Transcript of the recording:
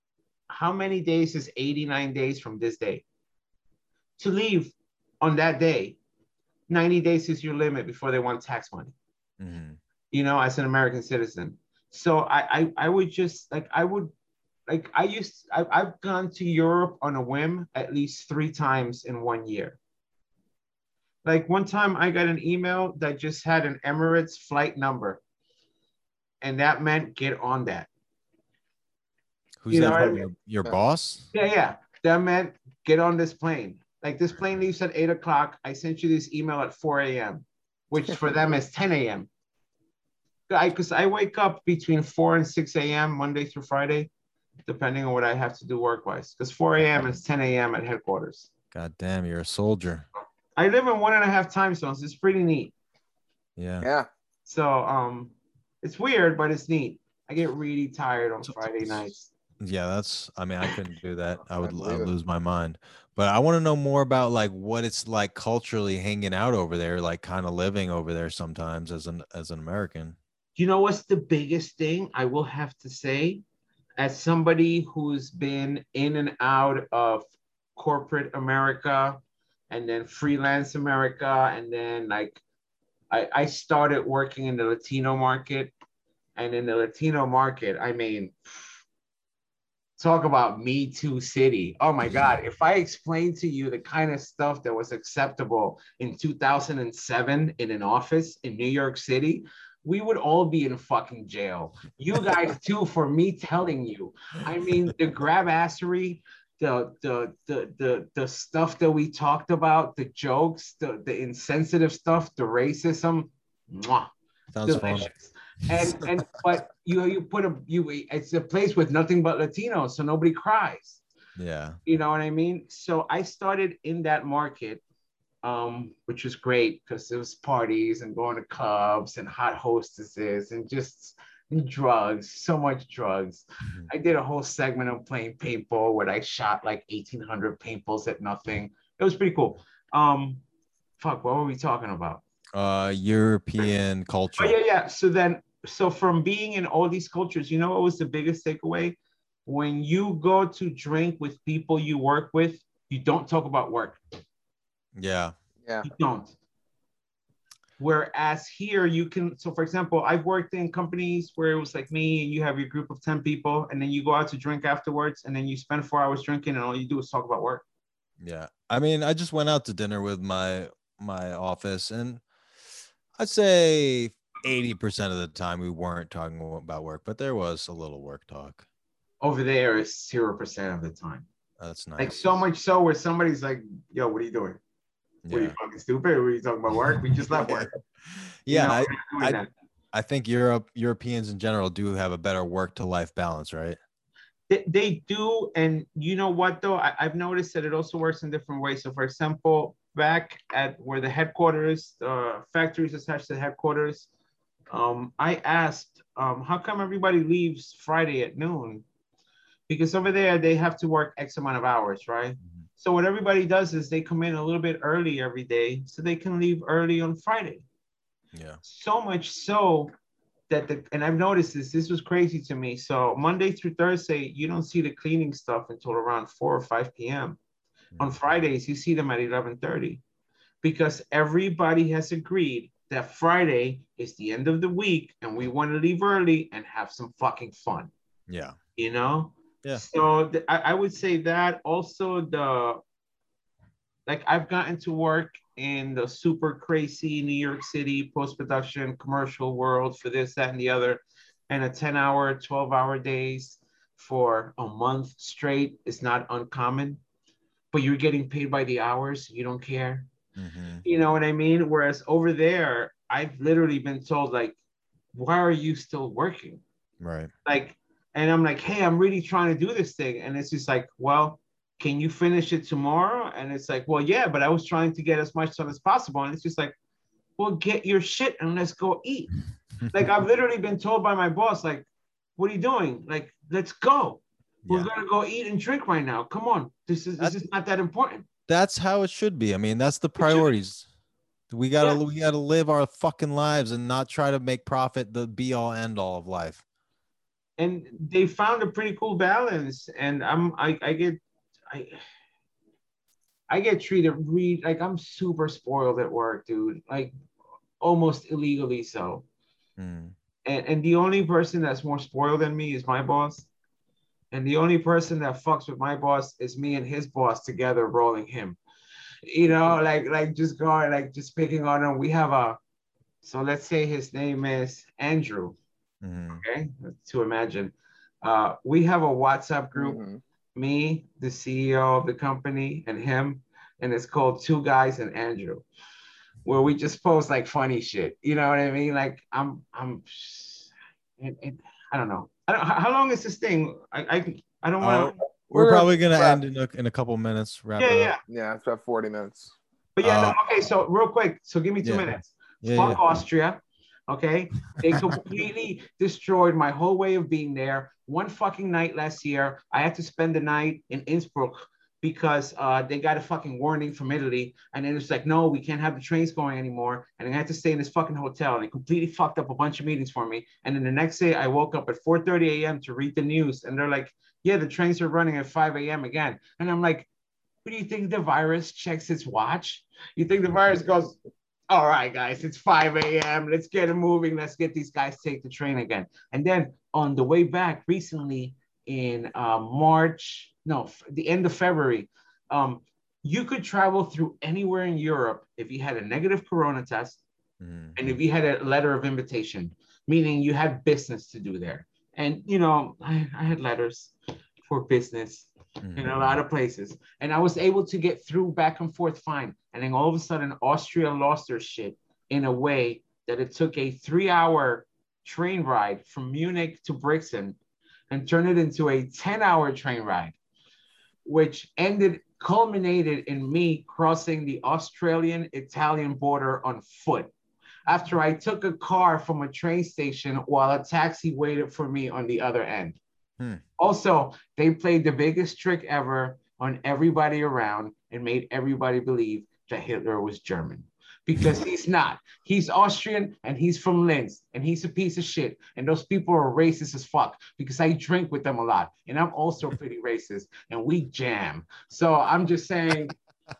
how many days is 89 days from this day? To leave on that day, 90 days is your limit before they want tax money Mhm. you know as an american citizen so i i, I would just like i would like i used I, i've gone to europe on a whim at least three times in one year like one time i got an email that just had an emirates flight number and that meant get on that Who's You know that? what I from? mean? Your, your boss? Yeah, yeah. That meant get on this plane. Like this plane leaves at eight o'clock. I sent you this email at 4 a.m., which for them is 10 a.m. Because I wake up between 4 and 6 a.m. Monday through Friday, depending on what I have to do work wise. Because 4 a.m. is 10 a.m. at headquarters. God damn, you're a soldier. I live in one and a half time zones. It's pretty neat. Yeah. Yeah. So um it's weird, but it's neat. I get really tired on Friday nights. Yeah, that's. I mean, I couldn't do that. I would. I it. lose my mind. But I want to know more about like what it's like culturally hanging out over there, like kind of living over there sometimes as an as an American. you know what's the biggest thing I will have to say as somebody who's been in and out of corporate America and then freelance America and then like I, I started working in the Latino market and in the Latino market I mean talk about me too city oh my god if I explain to you the kind of stuff that was acceptable in 2007 in an office in New York City we would all be in fucking jail. You guys too, for me telling you. I mean, the grabassery, the the the the the stuff that we talked about, the jokes, the the insensitive stuff, the racism. Mwah, Sounds fun. And and but you you put a you it's a place with nothing but Latinos, so nobody cries. Yeah. You know what I mean? So I started in that market, um, which was great because there was parties and going to clubs and hot hostesses and just and drugs, so much drugs. Mhm. I did a whole segment of playing paintball where I shot like 1,800 paintballs at nothing. It was pretty cool. Um, fuck, what were we talking about? Uh, European culture. Oh yeah, yeah. So then, so from being in all these cultures, you know what was the biggest takeaway? When you go to drink with people you work with, you don't talk about work. Yeah. Yeah. You don't. Whereas here, you can. So, for example, I've worked in companies where it was like me, and you have your group of ten people, and then you go out to drink afterwards, and then you spend four hours drinking, and all you do is talk about work. Yeah. I mean, I just went out to dinner with my my office and I'd say 80% of the time we weren't talking about work, but there was a little work talk. Over there is zero percent of the time. That's nice. Like so much so where somebody's like, "Yo, what are you doing? What are you fucking stupid? What are you talking about work? We just left work." You Yeah, know, I, not doing I- I think Europe Europeans in general do have a better work to life balance, right? They, they do, and you know what though? I, I've noticed that it also works in different ways. So, for example, back at where the headquarters, uh, factories attached to the headquarters, um, I asked, um, how come everybody leaves Friday at noon? Because over there they have to work X amount of hours, right? Mhm. So what everybody does is they come in a little bit early every day, so they can leave early on Friday Yeah. so much so that the and I've noticed this. This was crazy to me. So Monday through Thursday, you don't see the cleaning stuff until around four or five p.m. On Fridays, you see them at eleven thirty, because everybody has agreed that Friday is the end of the week, and we want to leave early and have some fucking fun. Yeah. You know. Yeah. So th- I, I would say that also the like I've gotten to work in the super crazy New York City post production commercial world for this, that, and the other, and a 10 hour, 12 hour days for a month straight is not uncommon, but you're getting paid by the hours. You don't care. Mhm. You know what I mean? Whereas over there, I've literally been told, like, why are you still working? Right. like and i'm like hey i'm really trying to do this thing and it's just like well can you finish it tomorrow and it's like well yeah but i was trying to get as much done as possible and it's just like well get your shit and let's go eat like i've literally been told by my boss like what are you doing like let's go we're Yeah. gonna go eat and drink right now come on this is this is not that important That's how it should be. I mean, that's the priorities. We gotta Yeah. we gotta live our fucking lives and not try to make profit the be all end all of life. and they found a pretty cool balance and i'm i, I get i i get treated re like i'm super spoiled at work dude like almost illegally so Mm. and, and the only person that's more spoiled than me is my boss and the only person that fucks with my boss is me and his boss together rolling him. You know like like just going like just picking on him. We have a so let's say his name is andrew Mhm. okay to imagine. Uh, we have a whatsapp group Mhm. me the ceo of the company and him and it's called two guys and andrew where we just post like funny shit. You know what i mean? Like i'm i'm it, it, i don't know I don't, how how long is this thing i i, I don't want to We're We're probably gonna wrap. end in a, in a couple minutes. Wrap yeah yeah up. Yeah, it's about 40 minutes. but yeah no, Uh, okay so real quick so give me two yeah. minutes Yeah, fuck yeah. Austria. Okay. They completely destroyed my whole way of being there. One fucking night last year, I had to spend the night in Innsbruck because uh, they got a fucking warning from Italy. And then it's like, no, we can't have the trains going anymore. And I had to stay in this fucking hotel. And they completely fucked up a bunch of meetings for me. And then the next day, I woke up at 4:30 a.m. to read the news. And they're like, yeah, the trains are running at 5 a.m. again. And I'm like, what do you think the virus checks its watch? You think the virus goes, all right, guys, it's 5 a.m. Let's get it moving. Let's get these guys take the train again. And then on the way back recently in uh, March, no, the end of February, um, you could travel through anywhere in Europe if you had a negative corona test Mhm. and if you had a letter of invitation, meaning you had business to do there. And, you know, I, I had letters for business in Mhm. a lot of places. And I was able to get through back and forth fine. And then all of a sudden, Austria lost their shit in a way that it took a three hour train ride from Munich to Brixen and turned it into a 10 hour train ride, which ended, culminated in me crossing the Austrian Italian border on foot after I took a car from a train station while a taxi waited for me on the other end. Hmm. Also, they played the biggest trick ever on everybody around and made everybody believe that Hitler was German because he's not. He's Austrian and he's from Linz and he's a piece of shit. And those people are racist as fuck because I drink with them a lot and I'm also pretty racist and we jam. So I'm just saying.